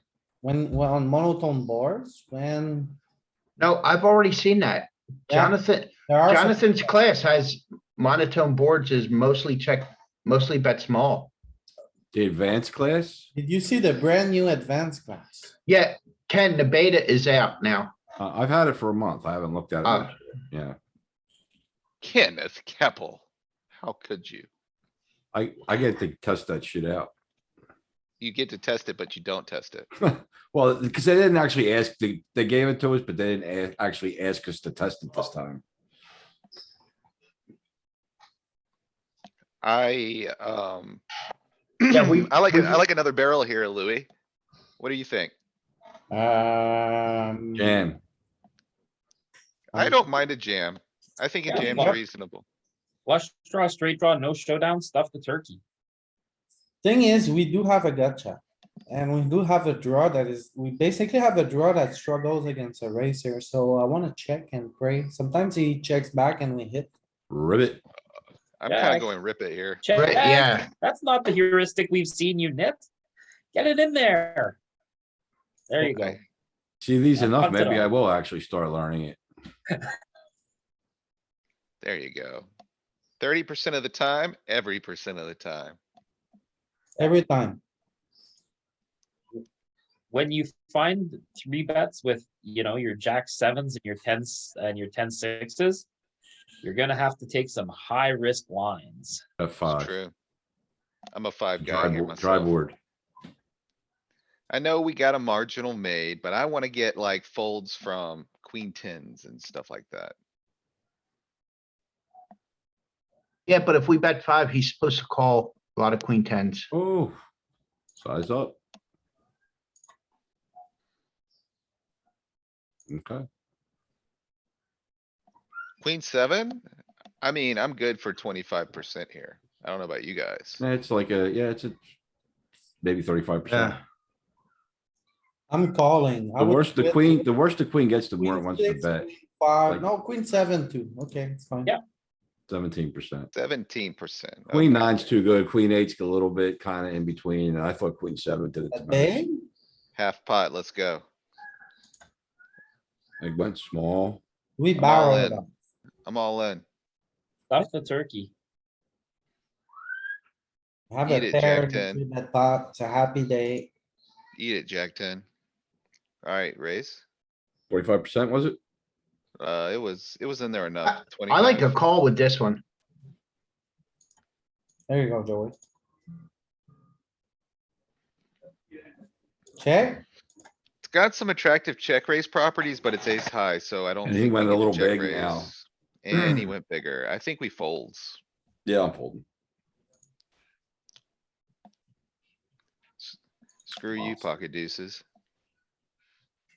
when, well, on monotone boards, when No, I've already seen that. Yeah. Jonathan, there are. some- Jonathan's class has monotone boards is mostly check, mostly bet small. The advanced class? Did you see the brand new advanced class? Yeah, Ken, the beta is out now. Uh, I've had it for a month. I haven't looked at it. Oh. Ah. much. Yeah, Kenneth Keppel, how could you? I, I get to test that shit out. You get to test it, but you don't test it. Well, because they didn't actually ask, they, they gave it to us, but they didn't a- actually ask us to test it this time. I, um. Yeah, we- I like, we've- I like another barrel here, Louis. What do you think? Oh. Um. Jam. I Um, don't mind a jam. I think a Yeah, jam's yeah. reasonable. Flush draw, straight draw, no showdown, stuff the turkey. Thing is, we do have a gotcha. And we do have a draw that is, we basically have a draw that struggles against a racer, so I wanna check and pray. Sometimes he checks back and we hit. Ribbit. I'm Yeah, kinda I- going rip it here. Check Right, back. yeah, That's not the heuristic we've seen you knit. Get it in there. There you go. Okay. See these Yeah, enough, punch it maybe I on. will actually start learning it. There you go. Thirty percent of the time, every percent of the time. Every time. When you find three bets with, you know, your jack sevens and your tens and your ten sixes, you're gonna have to take some high risk lines. A It's five. true. I'm a five guy here Dry dry myself. board. I know we got a marginal made, but I wanna get like folds from queen tens and stuff like that. yeah, but if we bet five, he's supposed to call a lot of queen tens. Oh. Size up. Okay, Queen seven? I mean, I'm good for twenty-five percent here. I don't know about you guys. Yeah, it's like a, yeah, it's a, maybe thirty-five percent. Yeah. I'm calling. I The would worse the quit queen, with the worse the queen gets, the more it queen wants to six, bet, queen Five, Like- no, queen seven too. Okay, it's fine. Yeah. seventeen percent. Seventeen percent. Queen nine's too good, queen eight's a little bit kinda in between, and I thought queen seven did it. A the day? most. Half pot, let's go. It went small. we I'm all barrel it in. up. I'm all in. Stuff the turkey. Have Eat a it, Jack pair, ten. three bet pot, it's a happy day. Eat it, Jack ten. Alright, raise. Forty-five percent, was it? Uh, it was, it was in there enough. I like a 25. call with this one. There you go, Joey. Check. It's got some attractive check raise properties, but it's ace high, so I don't. And he think we went a get to little big check now. raise. And he went bigger. I think we folds. Yeah, I'm folding. Screw you, Awesome. pocket deuces.